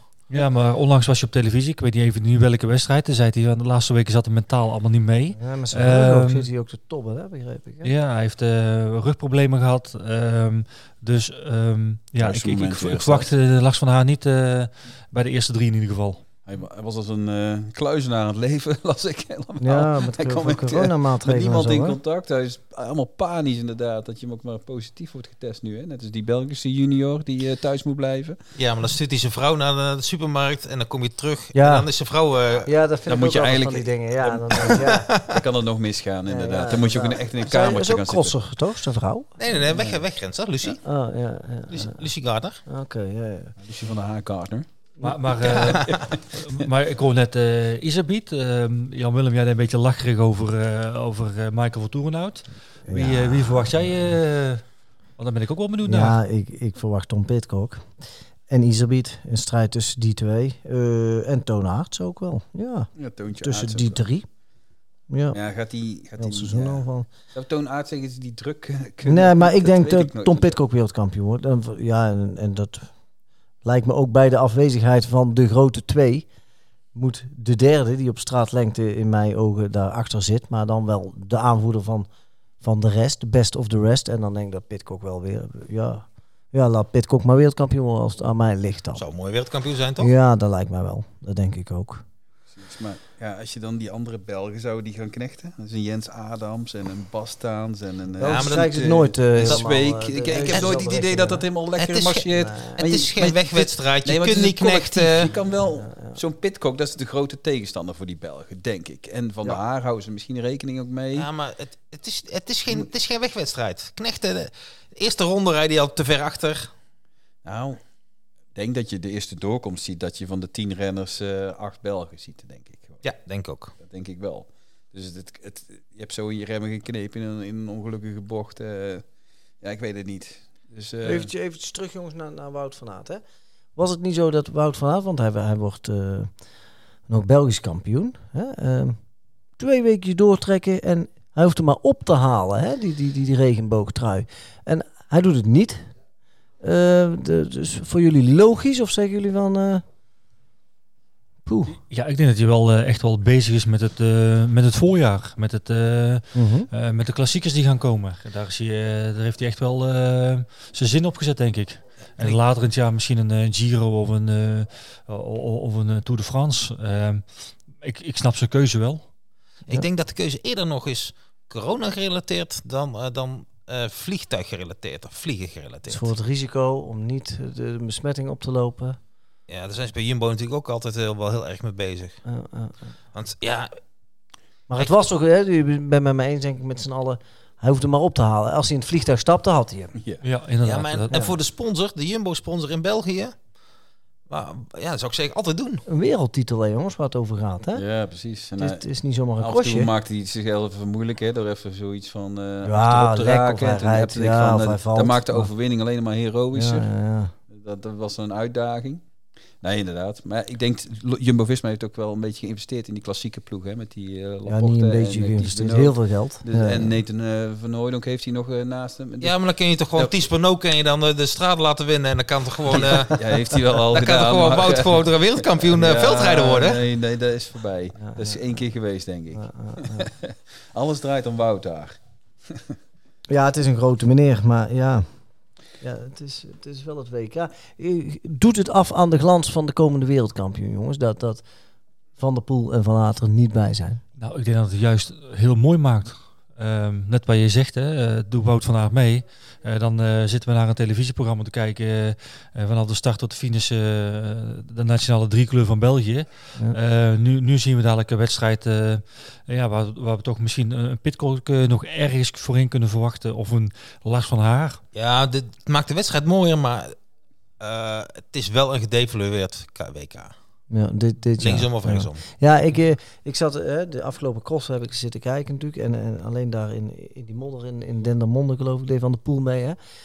Ja, maar onlangs was je op televisie. Ik weet niet even nu welke wedstrijd. Toen zei hij, de laatste weken zat hij mentaal allemaal niet mee. Ja, maar zijn um, ook, zit hij ook te toppen, hè, begreep ik. Hè? Ja, hij heeft uh, rugproblemen gehad. Um, dus um, ja, ik, ik, ik, ik verwacht de Lars van Haar niet uh, bij de eerste drie in ieder geval. Hij, was als een uh, kluizenaar aan het leven, las ik helemaal. Ja, met, hij kwam coronamaatregelen met niemand in contact. Hij is allemaal panisch inderdaad, dat je hem ook maar positief wordt getest nu. Hè? Net als die Belgische junior die uh, thuis moet blijven. Ja, maar dan stuurt hij zijn vrouw naar de, supermarkt en dan kom je terug ja. en dan is zijn vrouw... Uh, ja, dat vind dan ik moet je eigenlijk, van die dingen. Ja, dan, dan, ja. dan kan het nog misgaan inderdaad. Ja, dan moet je ook echt in een kamertje gaan zitten. Is toch, zijn vrouw? Nee, nee, nee weg, Lucie. Oh, ja, Lucie, Lucie Gardner. Oké, ja, ja. Lucie van de Haar Gardner. Maar, maar, uh, maar ik hoor net uh, Isabiet. Uh, Jan Willem, jij deed een beetje lacherig over, uh, over Michael van Toerenhout. Wie, ja. wie verwacht jij? want daar ben ik ook wel benieuwd ja, naar. Ja, ik, ik verwacht Tom Pitcock. En Isabiet, een strijd tussen die twee. en Toon Aerts ook wel. Ja, ja tussen die drie. Ja. ja, gaat die gaat die seizoen ja. al van. Zou Toon Aerts zeggen is die druk? Nee, maar ik denk dat Tom Pitcock wereldkampioen wordt. Ja, en, en dat lijkt me ook bij de afwezigheid van de grote twee. Moet de derde, die op straatlengte in mijn ogen daarachter zit, maar dan wel de aanvoerder van, van de rest, de best of the rest. En dan denk ik dat Pitcock wel weer, ja, ja laat Pitcock maar wereldkampioen worden als het aan mij ligt dan. Zou een mooi wereldkampioen zijn, toch? Ja, dat lijkt mij wel. Dat denk ik ook. Maar ja, als je dan die andere Belgen zou die gaan knechten, dat is een Jens Adams en een Bastaans en een. Ja, maar dan het nooit. Uh, dat week. ik, ik heb nooit het idee dat dat helemaal lekker marcheert. Het is geen wegwedstrijd. Je kunt niet knechten. Je kan wel zo'n Pitcock, dat is de grote tegenstander voor die Belgen, denk ik. En van de Haar houden ze misschien rekening ook mee. Ja, maar het, het, is, het, is, geen, het is geen wegwedstrijd. Knechten, de eerste ronde rijden die al te ver achter. Nou, denk dat je de eerste doorkomst ziet dat je van de tien renners uh, acht Belgen ziet, denk ik. Ja, denk ook. Dat denk ik wel. Dus het, het, je hebt zo in je remmen geknepen in een, in een ongelukkige bocht. Uh, ja, ik weet het niet. Dus, uh, eventjes, eventjes terug jongens naar, naar Wout van Aert. Hè? Was het niet zo dat Wout van Aert, want hij, hij wordt uh, nog Belgisch kampioen. Hè? Ehm, twee weken doortrekken en hij hoeft hem maar op te halen, hè? Die, die, die, die regenboogtrui. En hij doet het niet. De, dus voor jullie logisch of zeggen jullie van... Poeh. Ja, ik denk dat hij wel uh, echt wel bezig is met het, uh, met het voorjaar. Met, het, uh, uh, met de klassiekers die gaan komen. Daar, is hij, daar heeft hij echt wel zijn zin op gezet, denk ik. En later in het jaar misschien een Giro of een, of een Tour de France. ik, ik snap zijn keuze wel. Ik ja. denk dat de keuze eerder nog is corona gerelateerd dan, dan vliegtuig gerelateerd of vliegen gerelateerd. Dus voor het risico om niet de besmetting op te lopen. Ja, daar zijn ze bij Jumbo natuurlijk ook altijd heel, wel heel erg mee bezig. Uh, uh, Want ja... Maar het was toch, hè, u bent met mij eens denk ik met z'n allen... Hij hoefde maar op te halen. Als hij in het vliegtuig stapte, had hij hem. Ja, ja inderdaad. Ja, maar en, en voor de sponsor, de Jumbo-sponsor in België... Maar, ja, dat zou ik zeker altijd doen. Een wereldtitel, hè, jongens, waar het over gaat. Hè? Ja, precies. En het, is, is, niet zomaar een kostje. Toen maakte hij zichzelf even moeilijk, hè, door even zoiets van uh, ja, op te raken. En rijdt, ja, van, uh, dat maakte de overwinning alleen maar heroïscher. Ja, ja, dat, dat was een uitdaging. Nee, inderdaad. Maar ik denk, Jumbo-Visma heeft ook wel een beetje geïnvesteerd in die klassieke ploeg. Hè, met die uh, Ja, niet een beetje geïnvesteerd. Heel veel geld. Dus, ja. En Nathan uh, van Hooydonk heeft hij nog uh, naast hem. Ja, maar dan kun je toch gewoon Pernod kun je dan de straat laten winnen. En dan kan toch gewoon... ja, heeft hij wel al Dan gedaan, kan toch gewoon Wout gewoon een wereldkampioen veldrijder worden? Nee, nee, dat is voorbij. dat is één keer geweest, denk ik. Alles draait om Wout daar. ja, het is een grote meneer, maar ja... Ja, het is, het is wel het WK. Doet het af aan de glans van de komende wereldkampioen, jongens? Dat, dat Van der Poel en Van Ater niet bij zijn. Nou, ik denk dat het juist heel mooi maakt. Um, net wat je zegt, hè, uh, doe Wout van Aert mee. Uh, dan uh, zitten we naar een televisieprogramma te kijken. vanaf de start tot de finish de nationale driekleur van België. Ja. nu, nu zien we dadelijk een wedstrijd ja, waar, waar we toch misschien een pitcock nog ergens voorin kunnen verwachten. Of een Lars van Haar. Ja, dit maakt de wedstrijd mooier, maar het is wel een gedevalueerd WK. Ja, dit, dit Linksom of rechtsom? Ja, ik, eh, ik zat eh, de afgelopen cross heb ik zitten kijken natuurlijk. En, en alleen daar in, in die modder in, in Dendermonde geloof ik, deed Van de Poel mee. Hè.